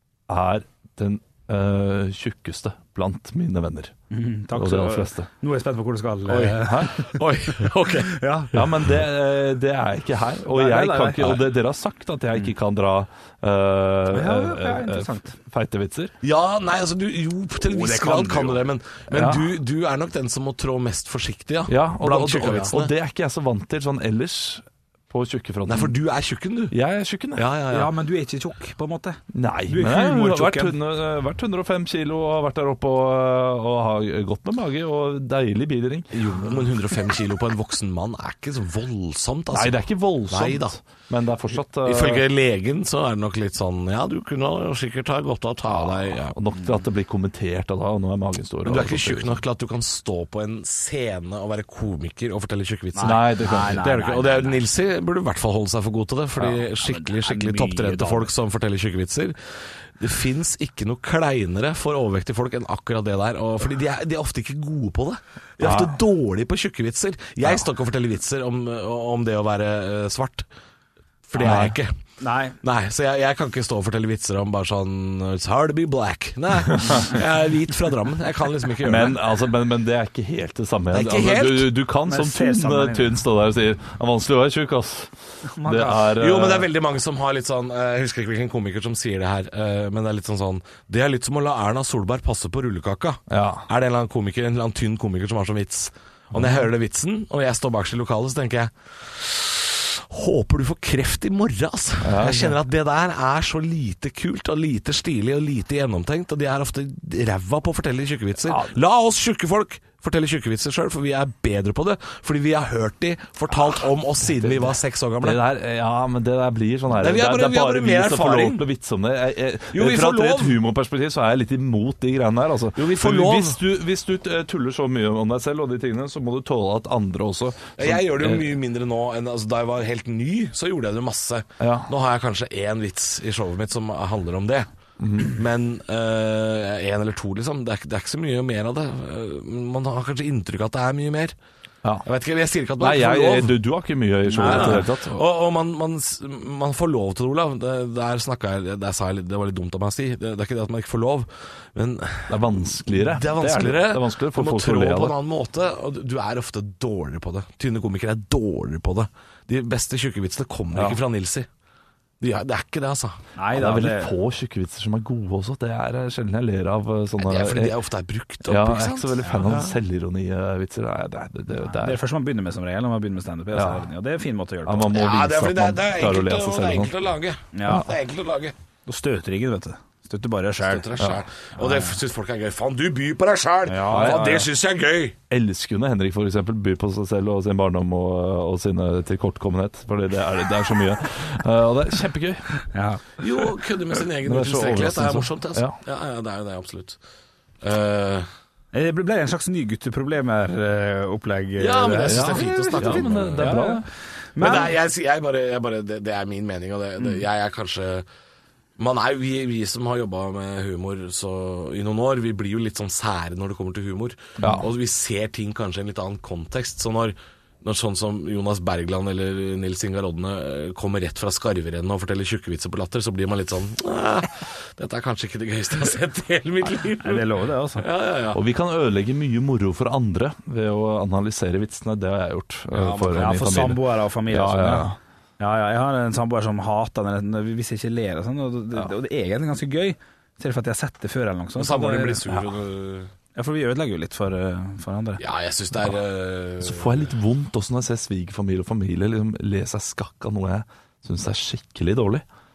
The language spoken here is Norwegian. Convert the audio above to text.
er den eh, tjukkeste blant mine venner. Takk og de skal du aller ha. fleste. Nå er jeg spent på hvor du skal. Oi, eh, hæ? Oi, ok. Ja. Ja, men det, eh, det er jeg ikke her. Og, Nei, nei, jeg nei, kan nei. ikke, og det, dere har sagt at jeg ikke kan dra eh, ja, ja, eh, interessant. eh, feite vitser. Ja, nei, altså du, Jo, til en Jo, viss det kan grad du kan jo. du det, men, men Ja. du, du er nok den som må trå mest forsiktig, ja. Ja, og, blant og, og, og tjukkevitsene. det er ikke jeg så vant til sånn ellers på tjukkefronten. Nei, for du er tjukken, du. Jeg er tjukken, jeg. Ja, ja, ja. ja, men du er ikke tjukk, på en måte. Nei, Du er men jeg har vært, humortjukken. 100, vært 105 kilo og har vært der oppe og, eh, og har godt med mage og deilig bilring. Jo, men 105 kilo på en voksen mann er ikke så voldsomt, altså. Nei, det er ikke voldsomt, Nei da. men det er fortsatt eh, Ifølge legen så er det nok litt sånn Ja, du kunne jo sikkert ha godt av å ta av deg ja. og Nok til at det blir kommentert da, og nå er magen stor. Men du er ikke og- tjukk nok til at du kan stå på en scene og være komiker og fortelle tjukke vitser. Nei, det, kan, Nei, nei, Det det er er du ikke. det ikke. Og det er Nilsi burde i hvert fall holde seg for god til det. Fordi skikkelig skikkelig topptrente folk som forteller tjukke vitser Det fins ikke noe kleinere for overvektige folk enn akkurat det der. Og, fordi de er, de er ofte ikke gode på det. De er ofte dårlige på tjukke vitser. Jeg står ikke og forteller vitser om, om det å være eh, svart. For det er jeg ikke. Nei. Nei, så jeg, jeg kan ikke stå og fortelle vitser om bare sånn It's hard to be black. Nei, jeg er hvit fra Drammen. Jeg kan liksom ikke gjøre Men, det. altså, men, men det er ikke helt det samme. Det er ikke altså, helt. du, du kan Men som ser tynn, sammenhengen. tynn stå der og si Det er vanskelig å være tjukk, ass. Det er Oh Jo, men det er eh, veldig mange som har litt sånn eh, Jeg husker ikke hvilken komiker som sier det her, eh, men det er litt sånn sånn Det er litt som å la Erna Solberg passe på rullekaka. Ja. Er det en eller annen komiker, en eller annen tynn komiker som har sånn vits? Og når jeg hører den vitsen, og jeg står bakerst i lokalet, så tenker jeg Håper du får kreft i morgen, altså. Jeg kjenner at det der er så lite kult og lite stilig og lite gjennomtenkt, og de er ofte ræva på å fortelle tjukke vitser. La oss tjukke folk fortelle tjukke vitser sjøl, for vi er bedre på det. Fordi vi har hørt de fortalt om oss siden vi var seks år Det gamle. der, ja, men det der blir sånn her Nei, vi har Det bare- er vi har bare vi mer som får lov erfaring. til å vitse om det. Jeg, jeg, Jo, vi fra får et rent lov. humorperspektiv så er jeg litt imot de greiene der. Altså. Jo, vi får Men lov. Hvis du, hvis du eh, tuller så mye om deg selv og de tingene, så må du tåle at andre også som- Jeg gjør det jo eh, mye mindre nå enn altså, da jeg var helt ny, så gjorde jeg det jo masse. Ja. Nå har jeg kanskje én vits i showet mitt som handler om det. Mhm. Men én eller to, liksom. Det er, ikke- det er ikke så mye mer av det. Eh, man har kanskje inntrykk av at det er mye mer. eh, Ja. Jeg vet ikke, jeg sier ikke at man Nei, ikke jeg, får jeg, lov. du, du har ikke mye i showet i det hele tatt. Og, og man, man, s- man får lov til det, Olav. Det, der snakket jeg, der sa jeg litt, det var litt dumt av meg å si. Det, det er ikke det at man ikke får lov, men Det er vanskeligere. det er vanskeligere. Det er, det er vanskeligere for du må folk trå å le på en av det. annen måte, og du- du er ofte dårligere på det. Tynne komikere er dårligere på det. De beste tjukkevitsene kommer Ja. ikke fra Nilsi. De er, det er ikke det, altså. Nei, Ja, det er veldig få tjukkevitser som er gode også. Det er eh, sjelden jeg ler av eh, sånne Det er fordi de ofte er brukt opp, ja, ikke jeg er sant? ikke så veldig fan av selvironivitser. Nei, det, det, det, det Det er det er første man begynner med som regel når man begynner med standup. Ja. Ja. Og det er en fin måte å gjøre ja, det på. Man må Ja, det er vise fordi det, at man det er klarer å enkelt å, le seg det er selv. og enkelt å lage. Ja. Det er enkelt å lage. Da støter ingen, vet du. Støtter bare deg Støtter sjæl. deg selv. Og det syns folk er gøy. Faen, du byr på deg sjæl! Ja, ja, ja. Det syns jeg er gøy! sånn. Elsker jo når Henrik for eksempel byr på seg selv og sin barndom og, eh, og sine tilkortkommenhet. Fordi det er, det er så mye. Eh, og det er kjempegøy. Ja. Jo, å kødde med sin egen Men det er så utilstrekkelighet er overraskende. morsomt, altså. Ja. ja, det er jo det, absolutt. Eh, Det ble ble en slags eh, ny gutteproblemer-opplegg. ja, men jeg syns det er fint å snakke om. eh, men det er bra. det. Men, Mm. det, er, jeg, sier- jeg bare, jeg bare det, det er min mening, og det, det, jeg er kanskje man er, jo- vi, vi som har jobba med humor så, i noen år, vi blir jo litt sånn sære når det kommer til humor. Ja. Og vi ser ting kanskje i en litt annen kontekst. Så når, når sånn som Jonas Bergland eller Nils Ingar Odne eh, kommer rett fra skarverennet og forteller tjukkevitser på latter, så blir man litt sånn «Ah, Dette er kanskje ikke det gøyeste jeg har sett i hele mitt liv. Det lover det, altså. Ja, ja, ja. Og vi kan ødelegge mye moro for andre ved å analysere vitsene. Det har jeg gjort. eh, for Ja, min for familie. samboere og familie. Ja, og sånn, ja, ja. Ja, ja, jeg har en samboer som hater den hvis jeg ikke ler og sånn, og det, og det er egentlig ganske gøy. Ser du for at jeg har sett det før eller noe sånt. Samboeren så din det- blir sur. og du- Ja, for vi ødelegger jo litt for, eh, for andre. Ja, jeg syns det er eh, Så får jeg litt vondt også når jeg ser svigerfamilie og familie liksom le seg skakk av noe jeg syns er skikkelig dårlig.